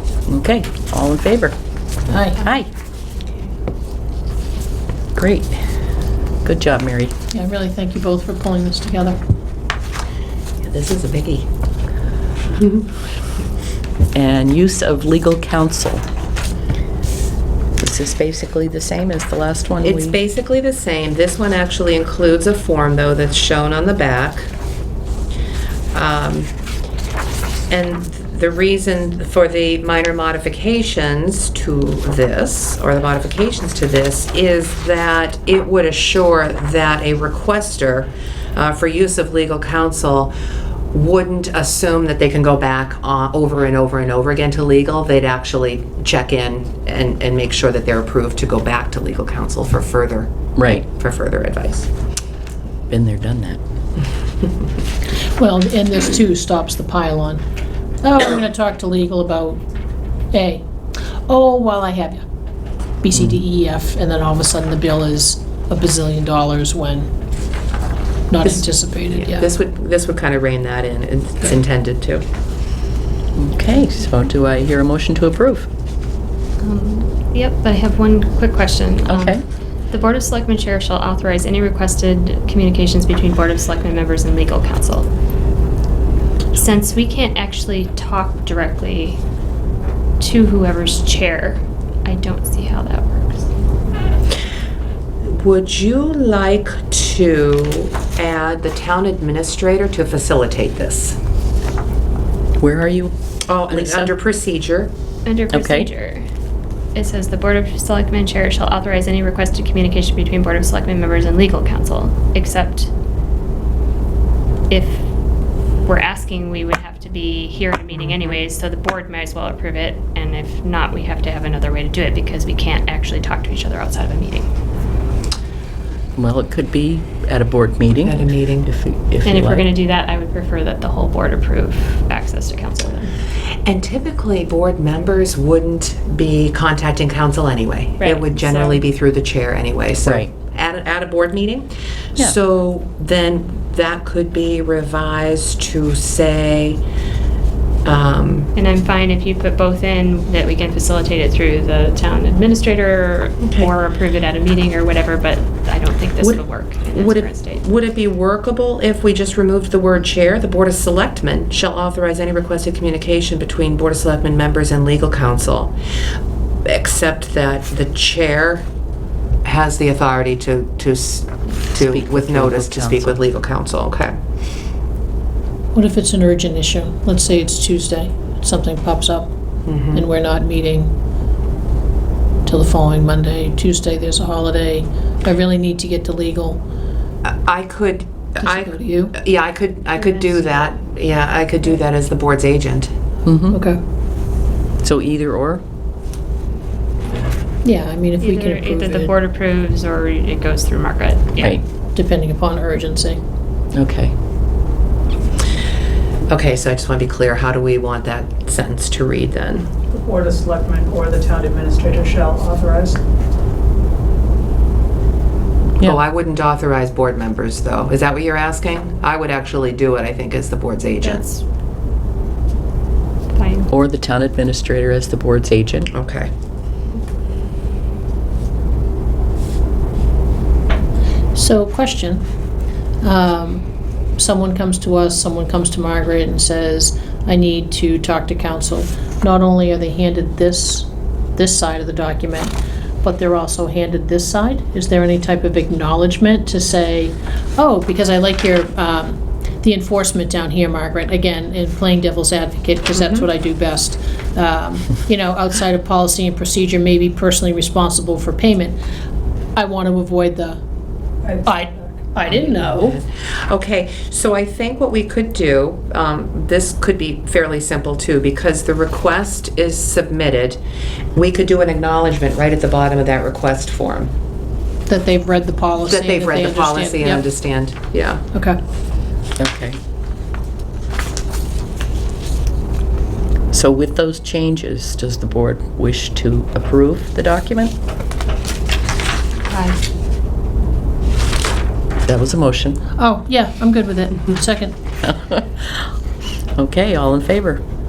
Okay, all in favor? Aye. Aye. Great. Good job, Mary. Yeah, I really thank you both for pulling this together. This is a biggie. And use of legal counsel. This is basically the same as the last one we... It's basically the same. This one actually includes a form, though, that's shown on the back. Um, And the reason for the minor modifications to this, or the modifications to this, is that it would assure that a requester uh, for use of legal counsel wouldn't assume that they can go back uh, over and over and over again to legal. They'd actually check in and, and make sure that they're approved to go back to legal counsel for further, Right. for further advice. Been there, done that. Well, and this too stops the pile-on. Oh, I'm gonna talk to legal about A. Oh, while I have you. B, C, D, E, F, and then all of a sudden the bill is a bazillion dollars when not This- anticipated, yeah. This would, this would kind of rein that in, it's intended to. Okay, so do I hear a motion to approve? Yep, but I have one quick question. Um, Okay. The Board of Selectmen Chair shall authorize any requested communications between Board of Selectmen members and legal counsel. Since we can't actually talk directly to whoever's chair, I don't see how that works. Would you like to add the town administrator to facilitate this? Where are you? Oh, and Lisa? under procedure, Under procedure, it says the Board of Selectmen Chair shall authorize any requested communication between Board of Selectmen members and legal counsel, except if we're asking, we would have to be here at a meeting anyways, so the board might as well approve it, and if not, we have to have another way to do it because we can't actually talk to each other outside of a meeting. Well, it could be at a board meeting. At a meeting. If, if And you if we're like. gonna do that, I would prefer that the whole board approve access to counsel then. and typically, board members wouldn't be contacting council anyway. It Right, would generally so- be through the chair anyway, so. Right. At, a- at a board meeting? Yeah. So then that could be revised to say, um, And I'm fine if you put both in, that we can facilitate it through the town administrator Okay. or approve it at a meeting or whatever, but I don't think this Would- will work in Would its current it, state. would it be workable if we just removed the word chair? The Board of Selectmen shall authorize any requested communication between Board of Selectmen members and legal counsel, except that the chair has the authority to, to, s- to, Speak with with legal notice, to speak counsel. with legal counsel, okay? What if it's an urgent issue? Let's say it's Tuesday, something pops up, Mm-hmm. and we're not meeting till the following Monday. Tuesday, there's a holiday. I really need to get to legal. I could, Does it go to I, you? yeah, I could, I could do Yes. that. Yeah, I could do that as the board's agent. Mhm. Mm-hmm. Okay. So either or? Yeah, I mean, if we can Either, approve either the it, board approves or it goes through Margaret. Yeah. Right, depending upon urgency. okay. Okay, so I just want to be clear, how do we want that sentence to read then? The Board of Selectmen or the town administrator shall authorize. Yeah. Oh, I wouldn't authorize board members, though. Is that what you're asking? I would actually do it, I think, as the board's agent. That's fine. Or the town administrator as the board's agent? Okay. So, question. Um, Someone comes to us, someone comes to Margaret and says, I need to talk to council. Not only are they handed this, this side of the document, but they're also handed this side? Is there any type of acknowledgement to say, oh, because I like your, um, the enforcement down here, Margaret, again, in playing devil's advocate, because that's what I do best. Um, You know, outside of policy and procedure, maybe personally responsible for payment. I want to avoid the, I, I didn't know. Okay, so I think what we could do, um, this could be fairly simple, too, because the request is submitted. We could do an acknowledgement right at the bottom of that request form, That they've read the policy. that they've read they the policy and understand, yeah. Yep. Okay. Okay. So with those changes, does the board wish to approve the document? Aye. That was a motion. Oh, yeah, I'm good with it. Second. Okay, all in favor?